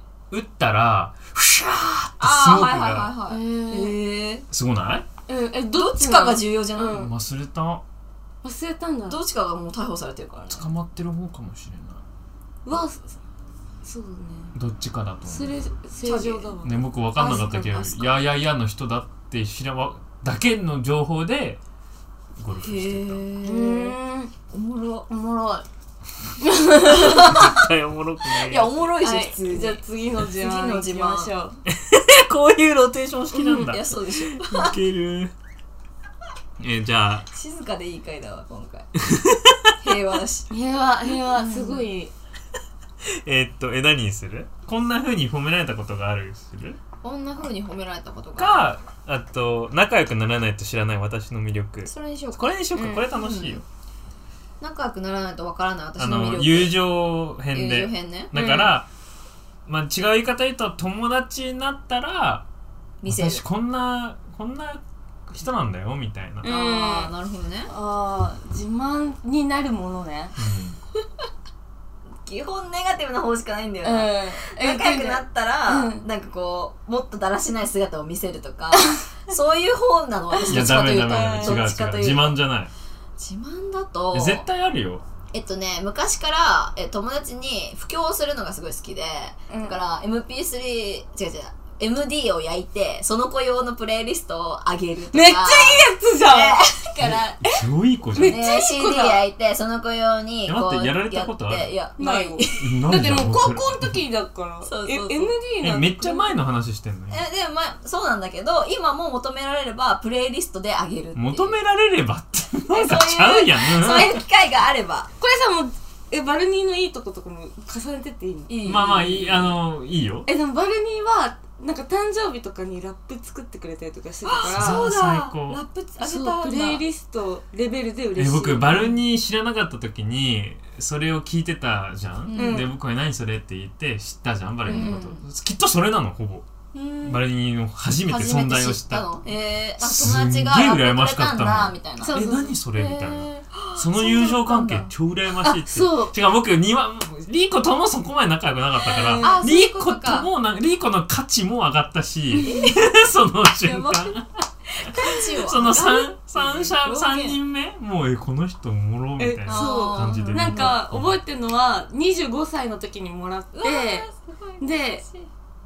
打ったらフシャーってスああはいモークはいがはいはいへえすごないうんえどどっっちちかかががじ重要じゃない、うん忘れた忘れたんだどっちかがもう逮捕されてるからね捕まってる方かもしれなはそうだねいどっちかだと思うそれ正常だわね、僕分かんなかったけどあそっ「かややや」の人だって知らわだけの情報でゴルフしてたうへえーんおもろおもろい絶 対おもろくないいやおもろいし、はい普通にじゃあ次の自慢行き次のま自しょうこういうローテーション式なんだいいやそうでしょけるえじゃあ静かでいい回だわ今 回平和だし平和平和すごいえーっとえ何にするこんな風に褒められたことがあるするこんな風に褒められたことがかあと仲良くならないと知らない私の魅力それにしようかこれにしようか、うんこれ楽しいよ、仲良くならないとわからない私あの魅力の友情編で友情編ねだから、まあ違う言い方言うと友達になったら見せる私こんなこんな人なんだよみたいな、うんああなるほどねあー自慢になるものね基本ネガティブな方しかないんだうよんな、え仲良くなったら、うんなんかこうもっとだらしない姿を見せると かそういう方なの私いどやっちかダとメいうダとメダメ違う違どっちかとういう自と慢じゃない自慢だとえ絶対あるよえっとね昔からえ友達に布教をするのがすごい好きで、うんだから MP3 違う違う MD を焼いてその子用のプレイリストを上げるとかめっちゃいいやつじゃんいだ からすごいいい子じゃんめえっちゃいい子だ CD 焼いてその子用にえこ待っうてやられたことあるやっていやないえよなんだでってもう高僕校の時だからそうそうそうえ MD なえんめっちゃ前の話してんのよでもまあそうなんだけど今もう求められればプレイリストで上げるっていう求められればってなんかそういうちゃうやんそういう機会があればこれさもうえバルニーのいいとことかも重ねてっていいのいいまあまあいいあのいいよえでもバルニーはなんか誕生日とかにラップ作ってくれたりとかしてたからそうだ最高ラップ上げたそんうだプレイリストレベルで嬉しえい僕バルニー知らなかった時にそれを聞いてたじゃん、うんで僕は何それって言って知ったじゃんバルニーのこと、うきっとそれなのほぼ、うんバルニーの初めて初存在を知知ったのえー、すあん友達がげえラップくれ羨ましかったもんたんだみたいなそうえ何それみへたいなーその友情関係あ超羨ましいってあそう違う僕にはリーコともそこまで仲良くなかったから、あそういリうーこコとかともなリーコの価値も上がったし その瞬間一応その 3, 表三現者三人目もうえこの人おもろみえたいなあーそ感じでうみななんか覚えてるのは25歳の時にもらっうてわーすごいで